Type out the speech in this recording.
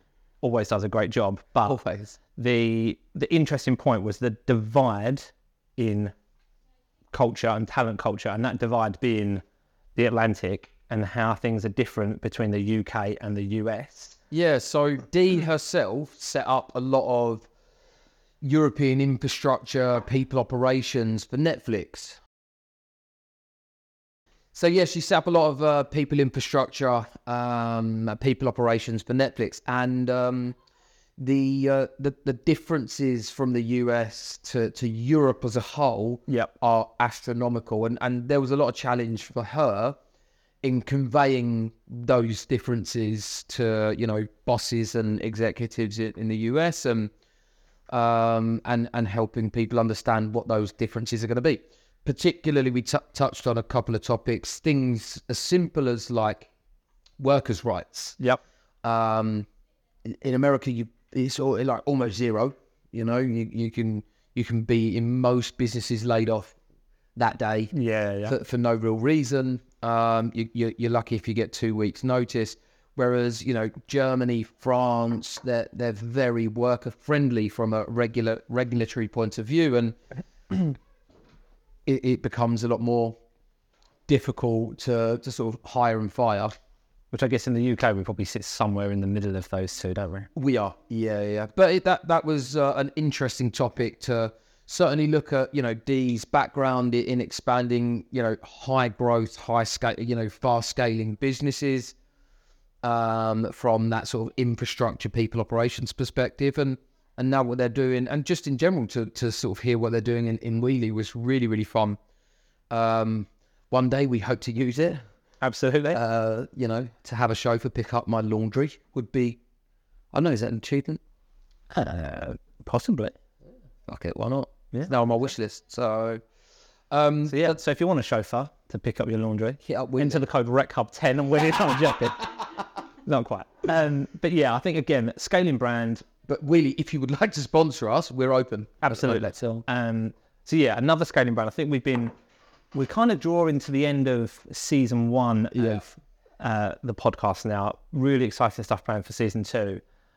always does a great job, but Always. the the interesting point was the divide in culture and talent culture, and that divide being the Atlantic and how things are different between the UK and the US. Yeah, so Dee herself set up a lot of European infrastructure, people operations for Netflix. So yeah, she set up a lot of uh, people infrastructure, um, people operations for Netflix, and um, the, uh, the the differences from the US to, to Europe as a whole Yep. are astronomical, and and there was a lot of challenge for her in conveying those differences to you know bosses and executives i- in the US and um, and and helping people understand what those differences are going to be. Particularly, we t- touched on a couple of topics, things as simple as like workers' rights. Yep. Um, in- in America, you it's all, like almost zero. You know, you, you can you can be in most businesses laid off that day Yeah. Yeah. for, for no real reason. Um, you, you, you're lucky if you get two weeks' notice. Whereas you know Germany, France, they're they're very worker friendly from a regular regulatory point of view, and it, it becomes a lot more difficult to, to sort of hire and fire. Which I guess in the UK we probably sit somewhere in the middle of those two, don't we? We are, yeah, yeah. But it, that that was uh, an interesting topic to certainly look at. You know, Dee's background i- in expanding, you know, high growth, high scale, you know, fast scaling businesses um, from that sort of infrastructure, people operations perspective, and and now what they're doing, and just in general to to sort of hear what they're doing in, in Wheelie was really really fun. Um, one day we hope to use it Absolutely. uh, you know, to have a chauffeur pick up my laundry would be, I don't know, is that an achievement? Uh, possibly. Okay, why not? Yeah. It's now on my wish list. So, um, So yeah. So if you want a chauffeur to pick up your laundry, hit up with enter the code RECHUB10 and win it on Jeopardy. Not quite. Um, but yeah, I think again, scaling brand, But really, if you would like to sponsor us, we're open. Absolutely. Let's all. Um, so yeah, another scaling brand. I think we've been we're kind of drawing to the end of season one of uh, the podcast now. Really exciting stuff planned for season two,